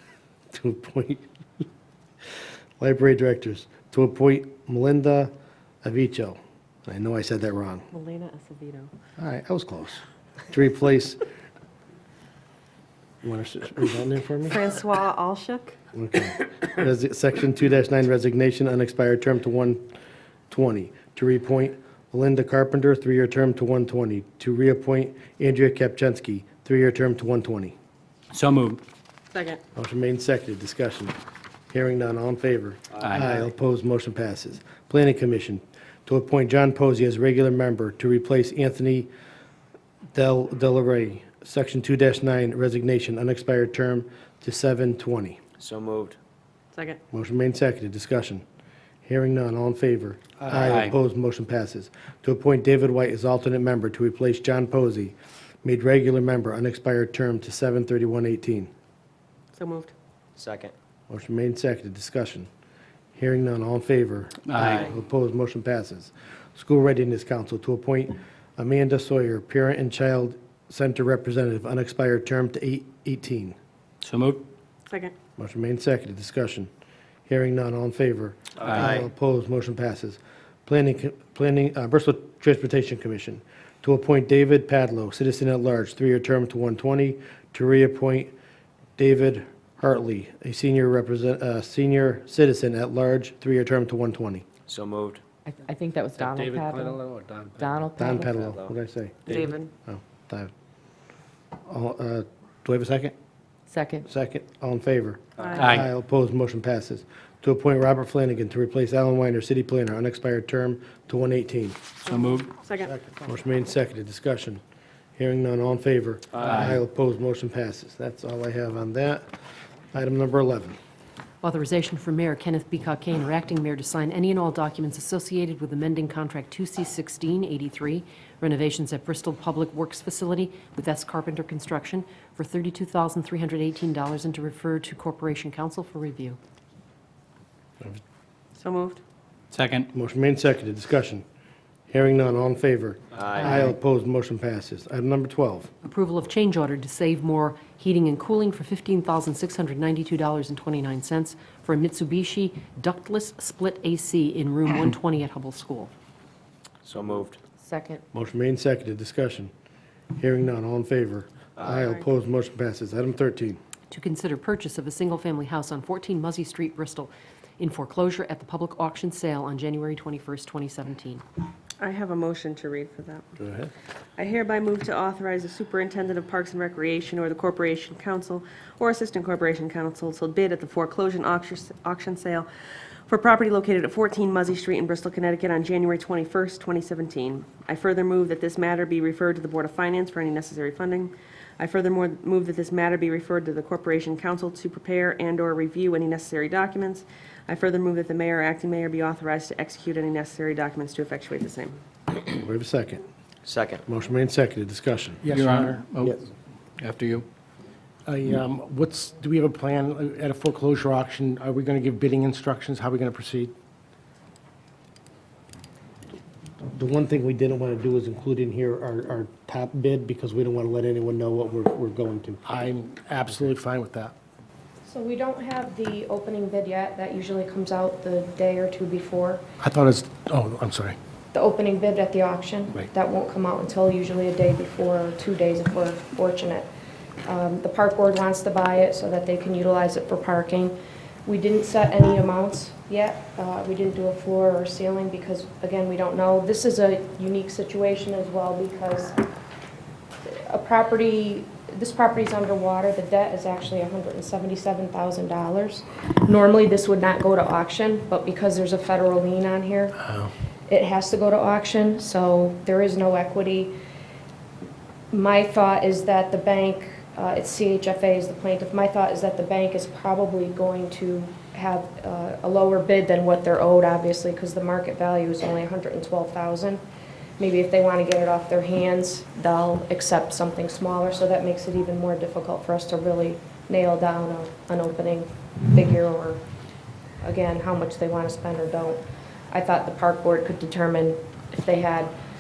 To appoint library directors, to appoint Melinda Avicho. I know I said that wrong. Melena Acevedo. All right, I was close. To replace, you want to read that name for me? Francois Alshuk. Okay. Resi- Section 2-9 resignation, unexpired term to 120. To reappoint Linda Carpenter, three-year term to 120. To reappoint Andrea Kapczynski, three-year term to 120. So moved. Second. Motion made and seconded, discussion. Hearing none, all in favor? Aye. All opposed, motion passes. Planning Commission, to appoint John Posey as regular member to replace Anthony Del Delaray. Section 2-9 resignation, unexpired term to 720. So moved. Second. Motion made and seconded, discussion. Hearing none, all in favor? Aye. Opposed, motion passes. To appoint David White as alternate member to replace John Posey, made regular member, unexpired term to 7/31/18. So moved. Second. Motion made and seconded, discussion. Hearing none, all in favor? Aye. Opposed, motion passes. School Readiness Council to appoint Amanda Sawyer, Parent and Child Center Representative, unexpired term to 8/18. So moved. Second. Motion made and seconded, discussion. Hearing none, all in favor? Aye. All opposed, motion passes. Planning, co- Planning, uh, Bristol Transportation Commission, to appoint David Padlow, citizen at large, three-year term to 120, to reappoint David Hartley, a senior represent, uh, senior citizen at large, three-year term to 120. So moved. I, I think that was Donald David Padlo. Padlo or Don? Padlo? Donald Don Padlo. Padlow, what did I say? David. Oh, David. All, uh, Do I have a second? Second, Second, all in favor? Aye. All opposed, motion passes. To appoint Robert Flanagan to replace Alan Weiner, city planner, unexpired term to 118. So moved. Second. Motion made and seconded, discussion. Hearing none, all in favor? Aye. opposed, motion passes. That's all I have on that. Item number 11. Authorization for Mayor Kenneth B. Cockane or Acting Mayor to sign any and all documents associated with amending Contract 2C1683 renovations at Bristol Public Works Facility with S. Carpenter Construction for $32,318 and to refer to Corporation Council for review. So moved. Second. Motion made and seconded, discussion. Hearing none, all in favor? Aye. opposed, motion passes. Item number 12. Approval of change order to Save More Heating and Cooling for $15,692.29 for a Mitsubishi ductless split AC in room 120 at Hubble School. So moved. second, Motion made and seconded, discussion. Hearing none, all in favor? Aye. opposed, motion passes. Item 13. to consider purchase of a single-family house on 14 Muzzy Street, Bristol, in foreclosure at the public auction sale on January 21st, 2017. I have a motion to read for that. Go ahead. I hereby move to authorize the superintendent of Parks and Recreation or the Corporation Council or Assistant Corporation Council to bid at the foreclosure auction auction sale for property located at 14 Muzzy Street in Bristol, Connecticut on January 21st, 2017. I further move that this matter be referred to the Board of Finance for any necessary funding. I furthermore move that this matter be referred to the Corporation Council to prepare and/or review any necessary documents. I further move that the mayor or acting mayor be authorized to execute any necessary documents to effectuate the same. Do I have a second? Second. Motion made and seconded, discussion. Your Honor. Oh, Yes. After you. I, um, What's, do we have a plan at a foreclosure auction? Are we going to give bidding instructions? How are we going to proceed? The one thing we didn't want to do is include in here our, our top bid, because we don't want to let anyone know what we're, we're going to. I'm absolutely fine with that. So we don't have the opening bid yet. That usually comes out the day or two before. I thought it was, oh, I'm sorry. The opening bid at the auction. Right. That won't come out until usually a day before or two days if we're fortunate. Um, The park board wants to buy it so that they can utilize it for parking. We didn't set any amounts yet. Uh, We didn't do a floor or ceiling because, again, we don't know. This is a unique situation as well because a property, this property's underwater, the debt is actually $177,000. Normally, this would not go to auction, but because there's a federal lien on here, it has to go to auction, so there is no equity. My thought is that the bank, uh, it's CHFA is the plaintiff, my thought is that the bank is probably going to have uh, a lower bid than what they're owed, obviously, because the market value is only 112,000. Maybe if they want to get it off their hands, they'll accept something smaller, so that makes it even more difficult for us to really nail down a- an opening figure or, again, how much they want to spend or don't. I thought the park board could determine if they had